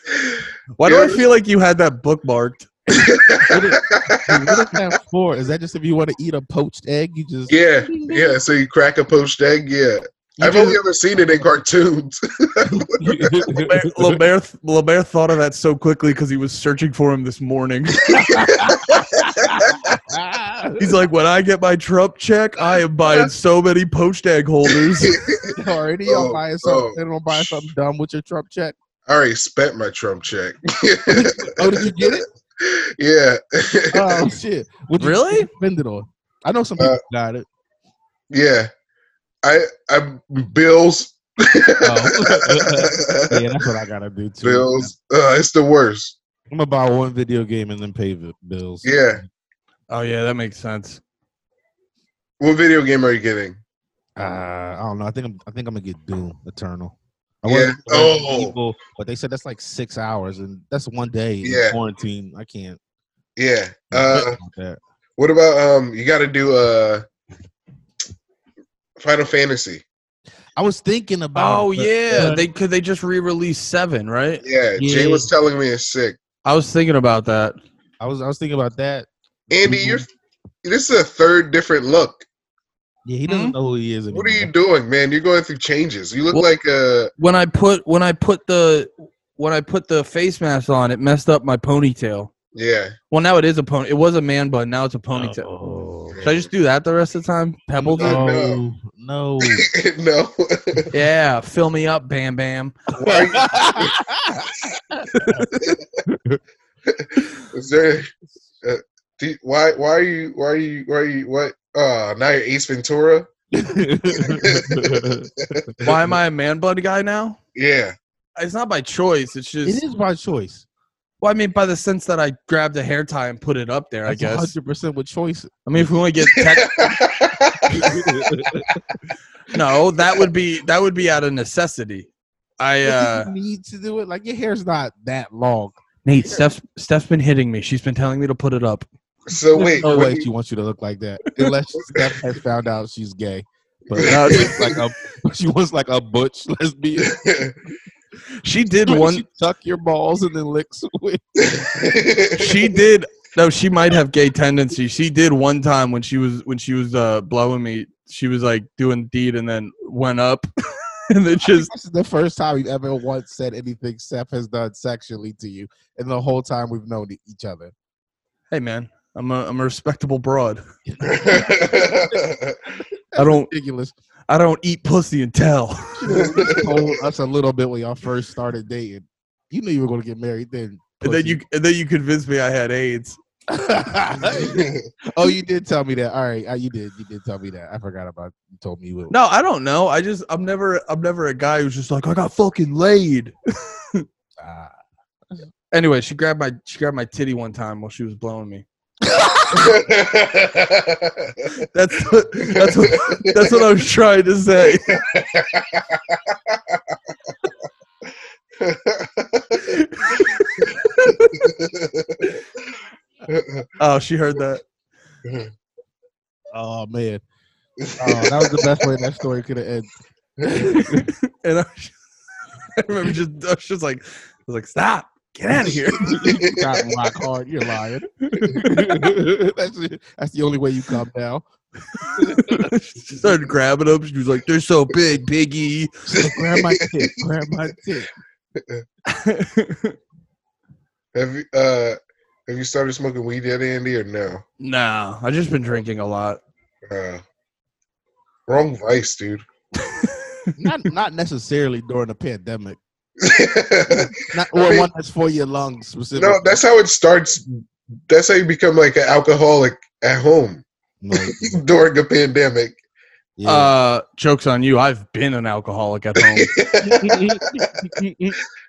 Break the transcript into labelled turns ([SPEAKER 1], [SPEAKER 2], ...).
[SPEAKER 1] Why do
[SPEAKER 2] Yeah,
[SPEAKER 1] I feel like you had that bookmarked?
[SPEAKER 3] what is that for? Is that just if you want to eat a poached egg? You just
[SPEAKER 2] yeah, yeah. So you crack a poached egg. Yeah,
[SPEAKER 3] You
[SPEAKER 2] I've only ever seen it in cartoons.
[SPEAKER 1] Lambert, Lambert, Lambert thought of that so quickly because he was searching for him this morning.
[SPEAKER 3] Ah,
[SPEAKER 1] He's like, when I get my Trump check, I am buying so many poached egg holders.
[SPEAKER 3] already. I'm
[SPEAKER 2] Oh,
[SPEAKER 3] buying something.
[SPEAKER 2] oh.
[SPEAKER 3] Then I'm buying something dumb with your Trump check.
[SPEAKER 2] I already spent my Trump check.
[SPEAKER 3] Oh, did you get it?
[SPEAKER 2] yeah.
[SPEAKER 3] Oh shit! What you
[SPEAKER 1] Really?
[SPEAKER 3] spend it on? I know some people
[SPEAKER 2] Uh,
[SPEAKER 3] got it.
[SPEAKER 2] yeah. I I bills.
[SPEAKER 3] Oh. Yeah, that's what I gotta do too.
[SPEAKER 2] bills. Uh, it's the worst.
[SPEAKER 3] I'm gonna buy one video game and then pay the bills.
[SPEAKER 2] Yeah.
[SPEAKER 1] Oh yeah, that makes sense.
[SPEAKER 2] What video game are you getting?
[SPEAKER 3] Uh, I don't know. I think I'm. I think I'm gonna get Doom Eternal. I
[SPEAKER 2] Yeah.
[SPEAKER 3] wanted to play
[SPEAKER 2] Oh.
[SPEAKER 3] Evil, but they said that's like six hours, and that's one day in
[SPEAKER 2] Yeah.
[SPEAKER 3] quarantine. I can't.
[SPEAKER 2] Yeah. Uh,
[SPEAKER 3] about that.
[SPEAKER 2] what about um? You got to do uh. Final Fantasy.
[SPEAKER 3] I was thinking about.
[SPEAKER 1] Oh
[SPEAKER 3] it, but-
[SPEAKER 1] yeah,
[SPEAKER 3] but
[SPEAKER 1] they could they just re-released seven, right?
[SPEAKER 2] Yeah, Jay
[SPEAKER 3] Yeah.
[SPEAKER 2] was telling me it's sick.
[SPEAKER 1] I was thinking about that.
[SPEAKER 3] I was. I was thinking about that.
[SPEAKER 2] Andy,
[SPEAKER 3] Mhm.
[SPEAKER 2] you're this is a third different look.
[SPEAKER 3] Yeah, he
[SPEAKER 1] Hmm?
[SPEAKER 3] doesn't know who he is anymore.
[SPEAKER 2] What are you doing, man? You're going through changes. You look
[SPEAKER 1] Well-
[SPEAKER 2] like uh, a
[SPEAKER 1] When I put when I put the when I put the face mask on, it messed up my ponytail.
[SPEAKER 2] yeah.
[SPEAKER 1] Well, now it is a pony. It was a man bun. Now it's a ponytail.
[SPEAKER 3] Oh.
[SPEAKER 1] Should I just do that the rest of the time? Pebble.
[SPEAKER 2] No.
[SPEAKER 1] it?
[SPEAKER 3] No, no.
[SPEAKER 2] no.
[SPEAKER 1] Yeah, fill me up, Bam Bam.
[SPEAKER 2] Why are you- Is there? Uh, do, you- why? Why are you? Why are you? Why are you? What? Uh, now you're Ace Ventura.
[SPEAKER 1] Why am I a man bun guy now?
[SPEAKER 2] Yeah.
[SPEAKER 1] It's not by choice. It's
[SPEAKER 3] it
[SPEAKER 1] just.
[SPEAKER 3] is by choice.
[SPEAKER 1] Well, I mean, by the sense that I grabbed a hair tie and put it up there. I
[SPEAKER 3] That's
[SPEAKER 1] guess.
[SPEAKER 3] hundred percent with choice.
[SPEAKER 1] I mean, if we want to get tech, no, that would be that would be out of necessity. I
[SPEAKER 3] yeah.
[SPEAKER 1] uh
[SPEAKER 3] you need to do it. Like your hair's not that long.
[SPEAKER 1] Nate, Steph's Steph's been hitting me. She's been telling me to put it up.
[SPEAKER 2] so wait.
[SPEAKER 3] There's
[SPEAKER 2] what
[SPEAKER 3] no way
[SPEAKER 2] do
[SPEAKER 3] she
[SPEAKER 2] you-
[SPEAKER 3] wants you to look like that, unless Steph has found out she's gay. But
[SPEAKER 1] No,
[SPEAKER 3] she wants like a, she wants like a butch lesbian.
[SPEAKER 1] She did
[SPEAKER 3] One
[SPEAKER 1] one
[SPEAKER 3] she tuck your balls and then licks. With.
[SPEAKER 1] she did no, she might have gay tendencies. She did one time when she was when she was uh blowing me, she was like doing deed and then went up and then just
[SPEAKER 3] This is the first time you've ever once said anything Steph has done sexually to you, and the whole time we've known e-, each other.
[SPEAKER 1] Hey man, I'm a I'm a respectable broad. I don't
[SPEAKER 3] Ridiculous.
[SPEAKER 1] I don't eat pussy and tell.
[SPEAKER 3] Told us a little bit when y'all first started dating. You knew you were going to get married then.
[SPEAKER 1] And then you and then you convinced me I had AIDS.
[SPEAKER 3] pussy. oh, you did tell me that. All right, uh, you did. You did tell me that. I forgot about. You told me you would.
[SPEAKER 1] No, I don't know. I just I'm never I'm never a guy who's just like I got fucking laid.
[SPEAKER 3] Ah.
[SPEAKER 1] Anyway, she grabbed my she grabbed my titty one time while she was blowing me. That's what, that's what, that's what I was trying to say. Oh, she heard that.
[SPEAKER 3] Oh man, oh, that was the best way that story could have ended.
[SPEAKER 1] And I, was- I remember just I was just like I was like stop, get out of here.
[SPEAKER 3] You got rock hard. You're lying. that's, that's the only way you come down.
[SPEAKER 1] she started grabbing them. She was like they're so big, Biggie.
[SPEAKER 3] Grab my tip. Grab my tip.
[SPEAKER 2] have you uh have you started smoking weed yet, Andy, or no?
[SPEAKER 1] nah, I just been drinking a lot.
[SPEAKER 2] Uh, wrong vice, dude.
[SPEAKER 3] Not not necessarily during the pandemic.
[SPEAKER 2] no,
[SPEAKER 3] Not or
[SPEAKER 2] I mean-
[SPEAKER 3] one that's for your lungs specifically.
[SPEAKER 2] that's how it starts. That's how you become like an alcoholic at home
[SPEAKER 3] No,
[SPEAKER 2] during a pandemic.
[SPEAKER 3] yeah.
[SPEAKER 1] Uh, jokes on you. I've been an alcoholic at home.